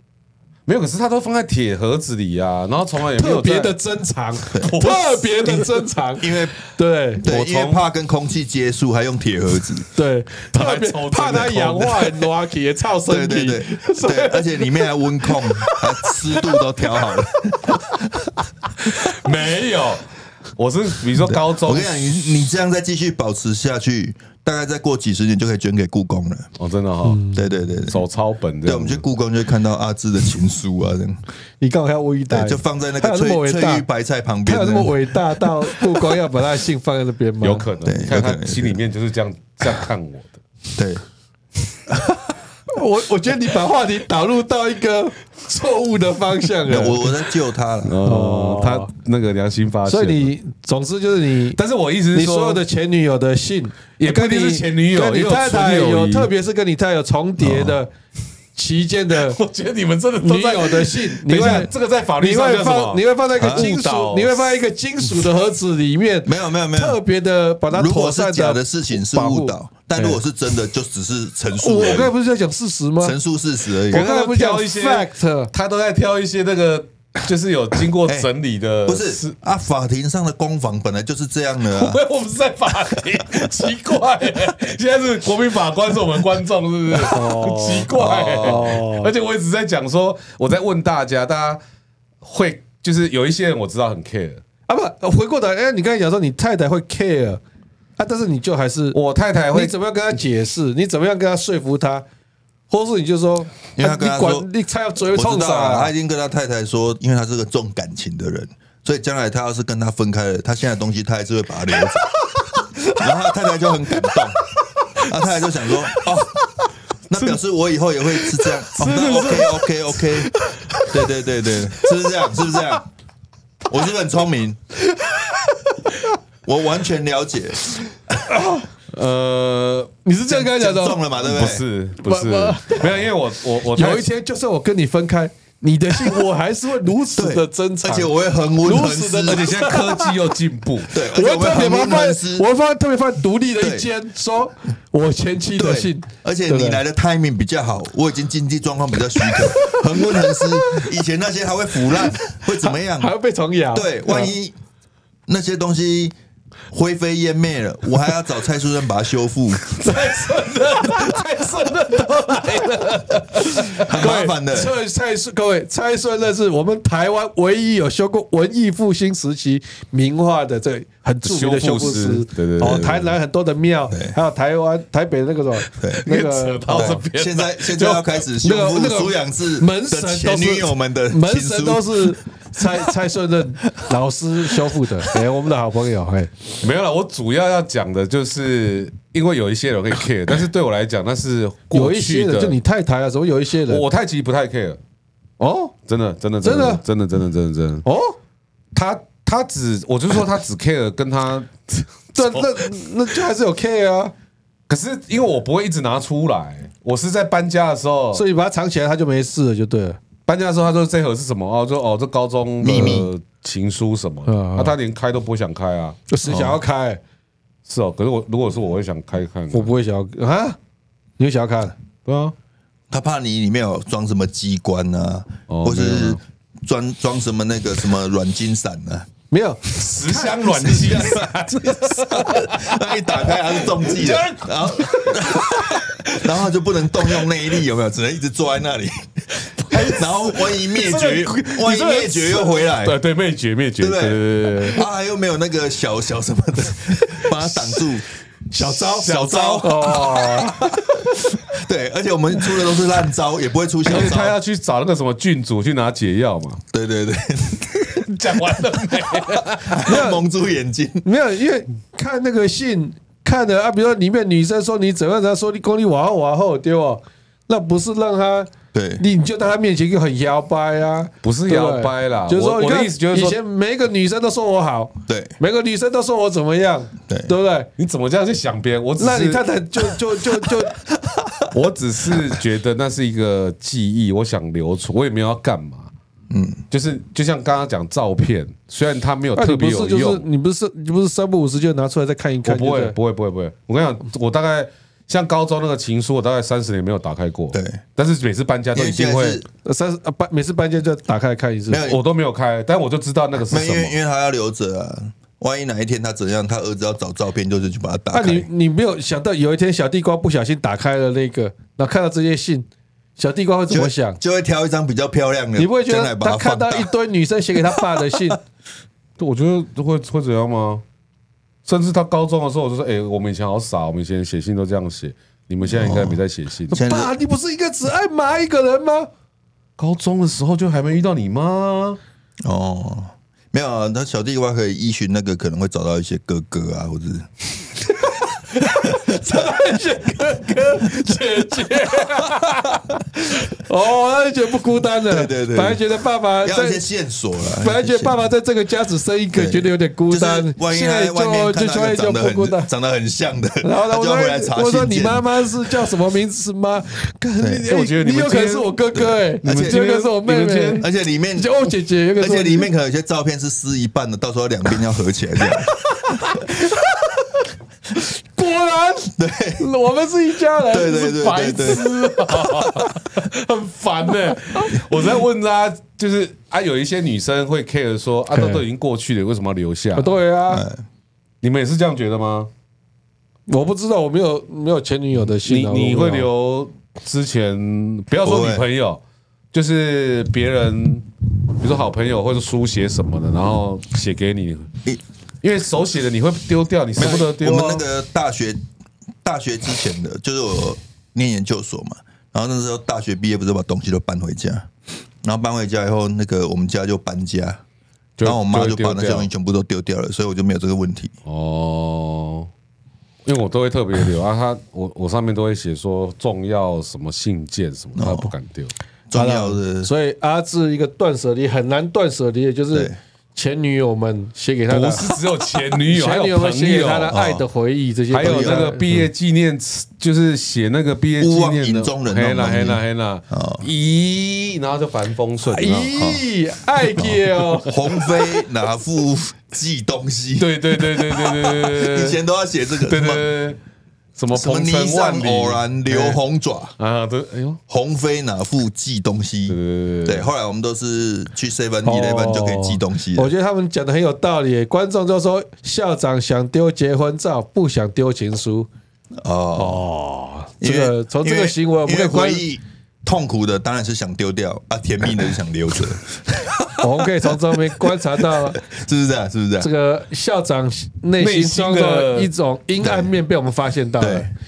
没有，可是它都放在铁盒子里啊，然后从来也没有特别的珍藏，特别的珍藏，因为对对，我因为从怕跟空气接触，还用铁盒子。对，特别还抽真的怕它氧化拉起也超对身体对对，对，而且里面还温控，还湿度都调好了。没有。我是比如说高中，我跟你讲，你你这样再继续保持下去，大概再过几十年就可以捐给故宫了。哦，真的哈，对对对对，手抄本这对。我们去故宫就会看到阿芝的情书啊，这样你刚好要微大对，，就放在那个他有那么伟大翠翠玉，白菜旁边。他有那么伟大到故宫要把他的信放在那边吗？有可能，看有可能他心里面就是这样这样看我的。对，我我觉得你把话题导入到一个错误的方向了。我我在救他了。哦，他那个良心发现，所以你总之就是你，但是我一直说，你所有的前女友的信也不一定是前女友跟你太太有，特别是跟你太太有重叠的期间的 我觉得你们真的都女在我的信，你会这个在法律你会上叫什么？放你会放在一个金属，你会放在一个金属的盒子里面，没有没有没有。特别的把它如果妥善是假的事情是保护。误导，但如果是真的，就只是陈述，我刚才不是在讲事实吗？陈述事实而已。我。刚才不是讲挑一些 fact，他都在挑一些那个 就是有经过整理的，不是啊，法庭上的攻防本来就是这样的啊。喂，我们是在法庭，奇怪耶，现在是国民法官是我们观众，是不是？奇怪而且我一直在讲说，我在问大家，大家会就是有一些人我知道很 care，啊不，回过头来，哎，你刚才讲说你太太会 care 啊，但是你就还是我太太会你怎么样跟他解释？你怎么样跟他说服他？或是你就说，因为他跟他说你才要追我冲知道啊，他已？经跟他太太说，因为他是个重感情的人，所以将来他要是跟他分开了，他现在的东西他还是会把它留着。然后他太太就很感动，他太太就想说，哦，那表示我以后也会是这样。哦、那 OK OK OK，对对对对，是不是这样？是不是这样？我是不是很聪明？我完全了解，呃，你是这样跟他讲的？中了嘛？对不对不？是不是，没有，因为我我我有一天，就算我跟你分开，你的信我还是会如此的珍藏，而且我会恒温恒湿，如此的而且现在科技又进步，对，我会特别把它放温恒湿在，我。会放在特别放在独立的一间，说我前妻的信，，而且你来的 timing 比较好，我已经经济状况比较许可，恒温恒湿。以前那些还会腐烂，会怎么样？还会被虫咬，对，万一那些东西灰飞烟灭了，我还要找蔡书生把它修复，蔡叔生，蔡叔生都来了。很麻烦的。蔡蔡叔，各位，蔡顺任是我们台湾唯一有修过文艺复兴时期名画的这很著名的修复师。对对对哦，台南很多的庙，还有台湾台北那个什么，那个到这边。现在现在要开始修复那个那个苏养志门神都的前女是友们的门神都。是蔡蔡顺任老师修复的，哎，我们的好朋友，哎，没有了，我主要要讲的就是，因为有一些人会 care，但是对我来讲，那是有过一些去的。人就你太太啊，什么有一些人我我太极不太 care，哦？真的真的？真的真的真的真的真的，哦，他他只我就说他只 care 跟他，这那那就还是有 care 啊，可是因为我不会一直拿出来，我是在搬家的时候，所以把它藏起来，他就没事了，就对了。搬家的时候他说这盒是什么哦，说哦这高中秘密情书什么，啊他连开都不会想开啊，就是想要开？是哦，可是我如果是我会想开看，我不会想要啊，你会想要看？对啊，他怕你里面有装什么机关啊，或哦没有没是装装什么那个什么软金伞啊，没有，十香软金伞，那一打开它是中计的，然后 然后就不能动用内力，有没有？只能一直坐在那里，然后万一灭绝，万一灭绝又回来，对对，灭绝灭绝，对不对对对对对。啊，又没有那个小小什么的把它挡住。小招小招哦，对，而且我们出的都是烂招，也不会出小招他要。去找那个什么郡主去拿解药嘛。对对对，讲完了没？有蒙住眼睛。没有，因为看那个信看的啊，比如说里面女生说你怎样，她说你功力瓦后瓦后对哦，那不是让他对你你就在他面前就很摇摆啊，不是摇摆啦就是说我我的你看意思就是说以前每一个女生都说我好，对每个女生都说我怎么样，对对不对？你怎么这样去想别人？我那你太太就就就就 我只是觉得那是一个记忆，我想留存，我也没有要干嘛。嗯，就是就像刚刚讲照片，虽然它没有那、特你不是就是别有用，你不是你不是三不五时就拿出来再看一看？我不会不会不会不会。我跟你讲，我大概像高中那个情书，我大概三十年没有打开过。对，但是每次搬家都一定会三十啊搬每次搬家就打开来看一次。没有我都没有开，但我就知道那个是什么因为。因为他要留着啊。万一哪一天他怎样，他儿子要找照片，就是去把它打那、开。啊你你没有想到有一天小地瓜不小心打开了那个，然后看到这些信，小地瓜会怎么想？就会挑一张比较漂亮的，你不会觉得他看到一堆女生写给他爸的信，我觉得会会怎样吗？甚至他高中的时候，我就说：“哎、我们以前好傻，我们以前写信都这样写，你们现在应该没在写信。爸，你不是应该只爱妈一个人吗？高中的时候就还没遇到你吗？哦，没有啊，那小地瓜可以依循那个，可能会找到一些哥哥啊，或者 是选哥哥姐姐，哦，他就觉得不孤单了。对对对本来觉得爸爸要一些在，线索了。本来觉得爸爸在这个家只生一个，对觉得有点孤单就是，现在他外面就就就一个长得不孤单很。长得很像的，然后呢，他我就回来查说我说你妈妈是叫什么名字吗？我觉得你有可能是我哥哥哎，你们你有可能是我妹妹而且里面你就哦姐姐，而且里面可能有些照片是撕一半的，到时候两边要合起来这样。对，我们是一家人，对对对白痴。啊，很烦呢、我在问他，就是啊，有一些女生会 care 说啊，都都已经过去了，为什么要留下？对啊，你们也是这样觉得吗？我不知道，我没有没有前女友的信啊，你你会留之前，不要说女朋友，就是别人，比如说好朋友或者书写什么的，然后写给你，你因为手写的你会丢掉，你舍不得丢啊我们那。个大学大学之前的，就是我念研究所嘛，然后那时候大学毕业不是把东西都搬回家，然后搬回家以后，那个我们家就搬家，然后我妈就把那些东西全部都丢掉了，所以我就没有这个问题。哦，因为我都会特别留啊，他我我上面都会写说重要什么信件什么，他不敢丢。重要的所以阿志一个断舍离很难断舍离，的就是对前女友们写给他的，不是只有前女友，还前有朋女友们写给友，他的爱的回忆，这些还有那个毕业纪念册，就是写那个毕业纪忘念的。影中人那种东西黑啦黑啦黑啦哦，咦，然后就繁风顺，咦，爱叫鸿飞哪副寄东西？对对对对对对对对对，以前都要写这个，对对，什么鹏程万里，偶然留红爪，啊，对，哎呦，鸿飞哪副寄东西？对对对对，后来我们都是去 Seven Eleven 就可以寄东西我觉得他们讲的很有道理。观众就说校长想丢结婚照，不想丢情书。哦。哦，这个从这个行为，我们可以观回，忆痛苦的当然是想丢掉啊，甜蜜的是想留着，我们可以从这边观察到是不是这样？是不是这？个校长内心中的一种阴暗面被我们发现到了对。